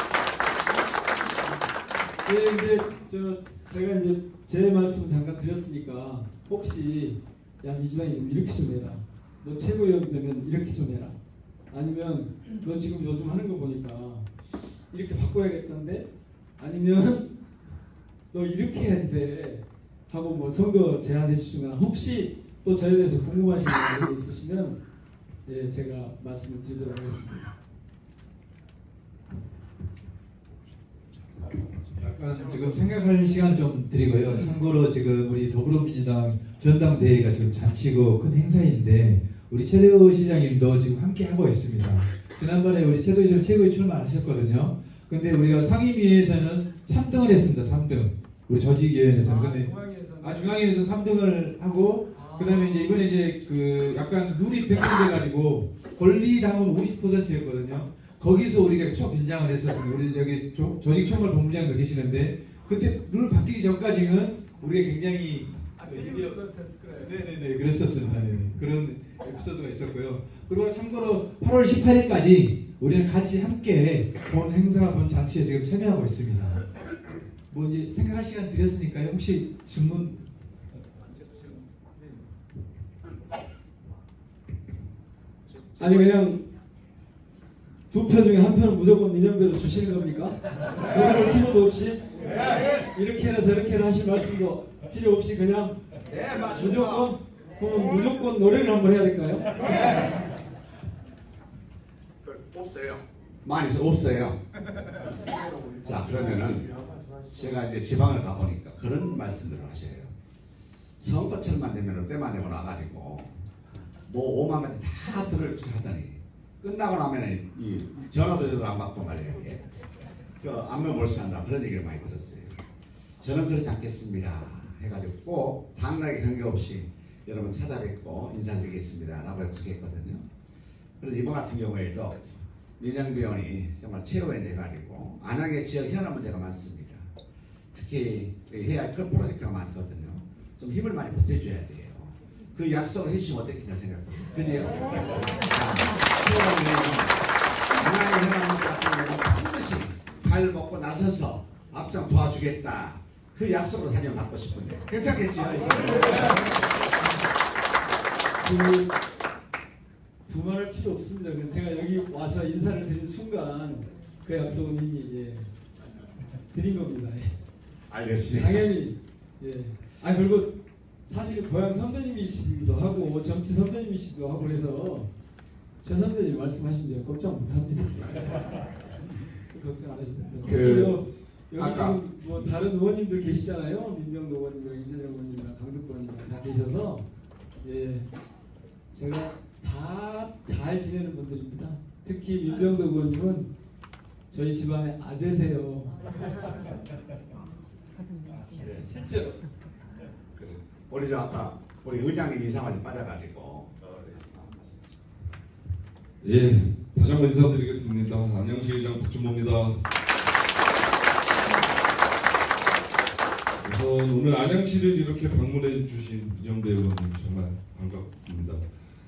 예, 이제 저 제가 이제 제 말씀 잠깐 드렸으니까 혹시 야 민주당이 좀 이렇게 좀 해라. 너 최고위원 되면 이렇게 좀 해라. 아니면 너 지금 요즘 하는 거 보니까 이렇게 바꿔야겠다는데 아니면 너 이렇게 해야지 돼 하고 뭐 선거 제안해 주시거나 혹시 또 저에 대해서 궁금하신 게 있으시면 예 제가 말씀을 드리도록 하겠습니다. 약간 지금 생각할 시간 좀 드리고요. 참고로 지금 우리 더불어민주당 전당대회가 지금 잔치고 큰 행사인데 우리 최대호 시장님도 지금 함께 하고 있습니다. 지난번에 우리 최대호 시장 최고위 출마하셨거든요. 근데 우리가 상임위에서는 3등을 했습니다. 3등. 우리 조직위원회에서는. 근데 중앙에서는 아 중앙위에서 3등을 하고 그다음에 이제 이번에 이제 그 약간 룰이 변경돼 가지고 권리당은 50%였거든요. 거기서 우리가 초 긴장을 했었습니다. 우리 저기 조, 조직 총괄 본부장도 계시는데 그때 룰 바뀌기 전까지는 우리가 굉장히 아, 그 네네네 그랬었습니다. 네. 그런 에피소드가 있었고요. 그리고 참고로 8월 18일까지 우리는 같이 함께 본 행사 본 잔치에 지금 참여하고 있습니다. 뭐 이제 생각할 시간 드렸으니까요. 혹시 질문 아니 그냥 두 표 중에 한 표는 무조건 민영배로 주시는 겁니까? 그럴 필요도 없이 이렇게 해라 저렇게 해라 하실 말씀도 필요 없이 그냥 네, 무조건 그러면 무조건 노래를 한번 해야 될까요? 없어요. 많이 있어 없어요. 자 그러면은 제가 이제 지방을 가보니까 그런 말씀들을 하셔요. 선거철만 되면 때만 되고 나가지고 뭐 5만 마디 다 들을 하더니 끝나고 나면은 이 전화도 제대로 안 받고 말이에요. 이게. 그 안면 몰수한다 그런 얘기를 많이 들었어요. 저는 그렇지 않겠습니다. 해가지고 꼭 당락에 관계없이 여러분 찾아뵙고 인사드리겠습니다. 라고 약속했거든요. 그래서 이번 같은 경우에도 민영비 의원이 정말 최후에 돼가지고 안양의 지역 현안 문제가 많습니다. 특히 해야 할큰 프로젝트가 많거든요. 좀 힘을 많이 보태줘야 돼요. 그 약속을 해주시면 어떻겠냐 생각합니다. 그지요? 안양의 현안 문제 같은 경우는 반드시 발 먹고 나서서 앞장 도와주겠다. 그 약속으로 사진을 받고 싶은데 괜찮겠지요? 그 두말할 필요 없습니다. 제가 여기 와서 인사를 드린 순간 그 약속은 이미 예, 드린 겁니다. 예. 알겠습니다. 당연히 예. 아 그리고 사실 고향 선배님이시기도 하고 정치 선배님이시기도 하고 그래서 최 선배님 말씀하신 데 걱정 못합니다. 걱정 안 하셔도 돼요. 그, 여기 아까- 지금 뭐 다른 의원님들 계시잖아요. 민병도 의원님이랑 이재정 의원님이랑 강득 의원님이랑 다 계셔서 예 제가 다 잘 지내는 분들입니다. 특히 민병도 의원님은 저희 집안의 아재세요. 실제로. 그래. 우리 저 아까 우리 의장님 이상하게 빠져가지고 예, 다시 한번 인사드리겠습니다. 안양시 의장 박준모입니다. 우선 오늘 안양시를 이렇게 방문해 주신 민영배 의원님 정말 반갑습니다.